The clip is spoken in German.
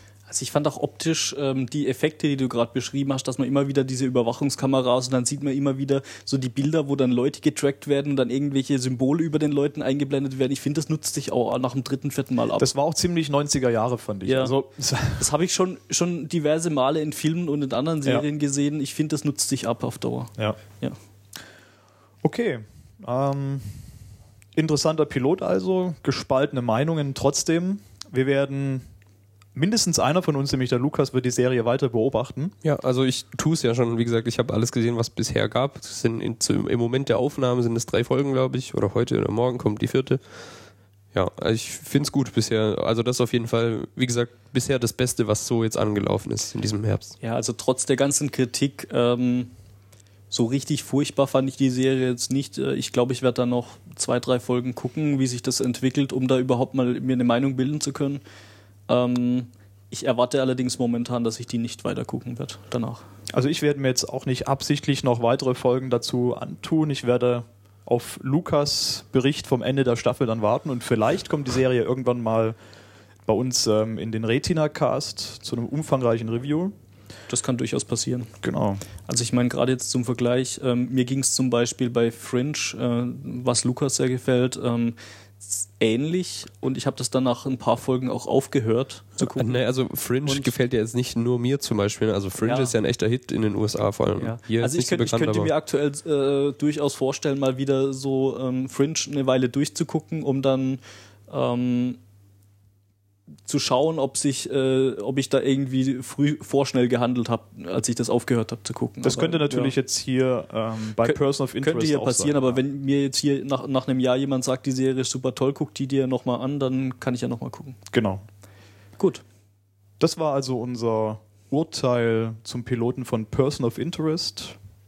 Also ich fand auch optisch ähm, die Effekte, die du gerade beschrieben hast, dass man immer wieder diese Überwachungskameras und dann sieht man immer wieder so die Bilder, wo dann Leute getrackt werden und dann irgendwelche Symbole über den Leuten eingeblendet werden. Ich finde, das nutzt sich auch nach dem dritten, vierten Mal ab. Das war auch ziemlich 90er Jahre, fand ich. Ja. Also, Das habe ich schon, schon diverse Male in Filmen und in anderen Ja. Serien gesehen. Ich finde, das nutzt sich ab auf Dauer. ja. Ja. Okay. Ähm, interessanter Pilot also, gespaltene Meinungen trotzdem. Wir werden, mindestens einer von uns, nämlich der Lukas, wird die Serie weiter beobachten. Ja, also ich tue es ja schon, wie gesagt, ich habe alles gesehen, was es bisher gab. Es sind in, zu, Im Moment der Aufnahme sind es drei Folgen, glaube ich, oder heute oder morgen kommt die vierte. Ja, also ich finde es gut bisher. Also das ist auf jeden Fall, wie gesagt, bisher das Beste, was so jetzt angelaufen ist in diesem Herbst. Ja, also trotz der ganzen Kritik, ähm, so richtig furchtbar fand ich die Serie jetzt nicht. Äh, Ich glaube, ich werde da noch zwei, drei Folgen gucken, wie sich das entwickelt, um da überhaupt mal mir eine Meinung bilden zu können. Ähm, ich erwarte allerdings momentan, dass ich die nicht weiter gucken werde danach. Also ich werde mir jetzt auch nicht absichtlich noch weitere Folgen dazu antun. Ich werde auf Lukas Bericht vom Ende der Staffel dann warten und vielleicht kommt die Serie irgendwann mal bei uns ähm, in den Retina-Cast zu einem umfangreichen Review. Das kann durchaus passieren. Genau. Also ich meine, gerade jetzt zum Vergleich, ähm, mir ging es zum Beispiel bei Fringe, äh, was Lukas sehr gefällt, ähm, ähnlich und ich habe das dann nach ein paar Folgen auch aufgehört zu gucken. Ne, also Fringe Und- gefällt ja jetzt nicht nur mir zum Beispiel. Also Fringe Ja. ist ja ein echter Hit in den USA vor allem. Ja. Hier Also ich könnte, so ich bekannt, könnte mir aktuell äh, durchaus vorstellen, mal wieder so ähm, Fringe eine Weile durchzugucken, um dann ähm, zu schauen, ob sich, äh, ob ich da irgendwie früh vorschnell gehandelt habe, als ich das aufgehört habe zu gucken. Das Aber, könnte natürlich ja. jetzt hier ähm, bei Kö- Person of Interest könnte hier auch passieren, sein, aber ja. wenn mir jetzt hier nach, nach einem Jahr jemand sagt, die Serie ist super toll, guck die dir nochmal an, dann kann ich ja nochmal gucken. Genau. Gut. Das war also unser Urteil zum Piloten von Person of Interest.